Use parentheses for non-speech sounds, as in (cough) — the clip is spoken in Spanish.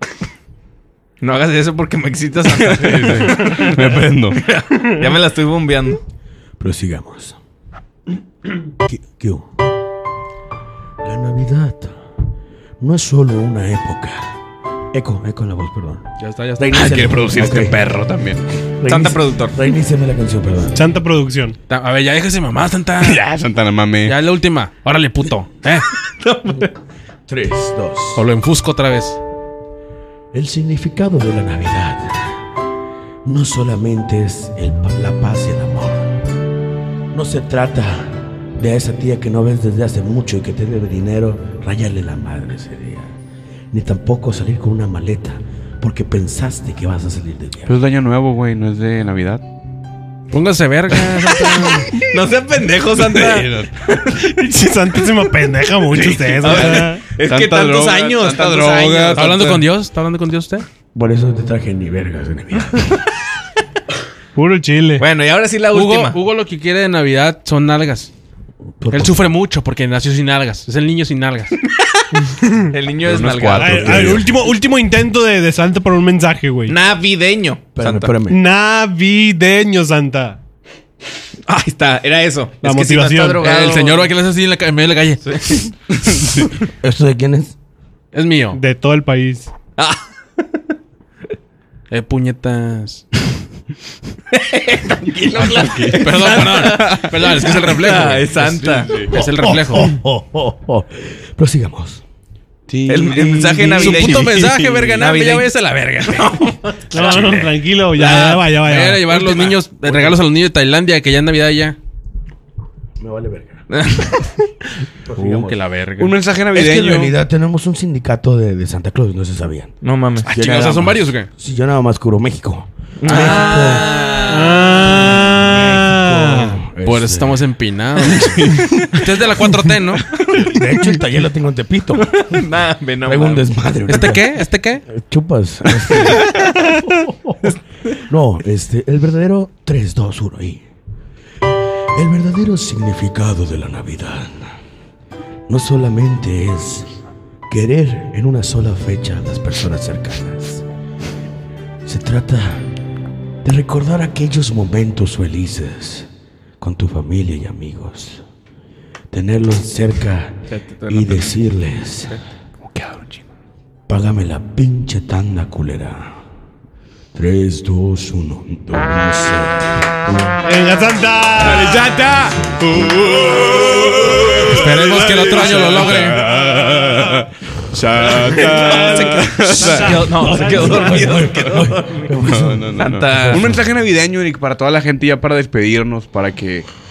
No hagas eso porque me excitas. Santa. Me prendo. Ya me la estoy bombeando. Prosigamos. ¿Qué- qué hubo? La Navidad no es solo una época. Eco, eco en la voz, perdón. Ya está, ya está. Ah, quiere producir Ok. este perro también. Santa productor. Reiníciame la canción, perdón. Santa Producción. (laughs) A ver, ya déjese mamá, Santa. Ya, Santana mame. Ya es la última. Órale, puto. ¿Eh? Tres, dos. O lo enfusco otra vez. El significado de la Navidad no solamente es el pa- la paz y el amor. No se trata de esa tía que no ves desde hace mucho y que te debe dinero, rayarle la madre ese día. Ni tampoco salir con una maleta porque pensaste que vas a salir de Pero viaje. es de año nuevo, güey, no es de Navidad. Póngase verga, Santa. No seas pendejo, Santa. Santa se me pendeja mucho ustedes. ¿verdad? Es que Tanta tantos droga, años. tanta tantos droga, años. ¿Está hablando con Dios? ¿Está hablando con Dios usted? Por eso no te traje ni vergas de (laughs) Navidad. Puro chile. Bueno, y ahora sí la Hugo, última. Hugo lo que quiere de Navidad son nalgas. Él sufre mucho porque nació sin nalgas. Es el niño sin (laughs) nalgas. El niño es Unos A nalgado. cuatro. ver, a ver, último, último intento de, de Santa por un mensaje, güey. Navideño. Espérame, Santa. espérame. Navideño, Santa. Ah, Ahí está, era eso. La que si no está motivación. drogado- el señor va que le hace así en, la, ca- en medio de la calle. ¿Esto de quién es? Es mío. De todo el país. Ah, Eh, puñetas. (laughs) tranquilo, claro. Perdón, perdón. (laughs) Perdón, es que es el reflejo. Ah, güey. es santa. Oh, Es el reflejo. Oh, oh, oh. Prosigamos. El, el mensaje navideño. Su puto mensaje, verga, nada, Navideño. ya váyase a la (laughs) verga. No, no, tranquilo, ya, ya, va, ya, va, ya Era va. llevar los niños, eh, regalos a los niños de Tailandia, que ya en Navidad ya. Ah, Ah, Me vale verga. Uh, que la verga. Un mensaje Es que en navideño. realidad tenemos un sindicato de, de Santa Claus, no se sabían. No mames. Ah, chinga, o sea, son varios o qué? Si yo nada más cubro México. Ah. México, Por eso este, estamos (laughs) empinados. Usted Este es de la 4T, ¿no? De hecho, el taller lo tengo (laughs) en Tepito. Nah, ve, no Traigo un mames. desmadre. ¿Este ahorita. qué? ¿Este qué? Chupas. Este- no, este, el verdadero 3, 2, 1 y. El verdadero significado de la Navidad no solamente es querer en una sola fecha a las personas cercanas. Se trata de recordar aquellos momentos felices con tu familia y amigos. Tenerlos cerca y decirles. Págame la pinche tanda culera. 3, 2, 1, 12. Venga, Santa. ¡Santa! Esperemos que el otro año lo logre. (laughs) Yo- No, se quedó dormido. se quedó dormido. No, no, no, no. Santa. Un mensaje navideño, Eric, para toda la gente ya para despedirnos, para que...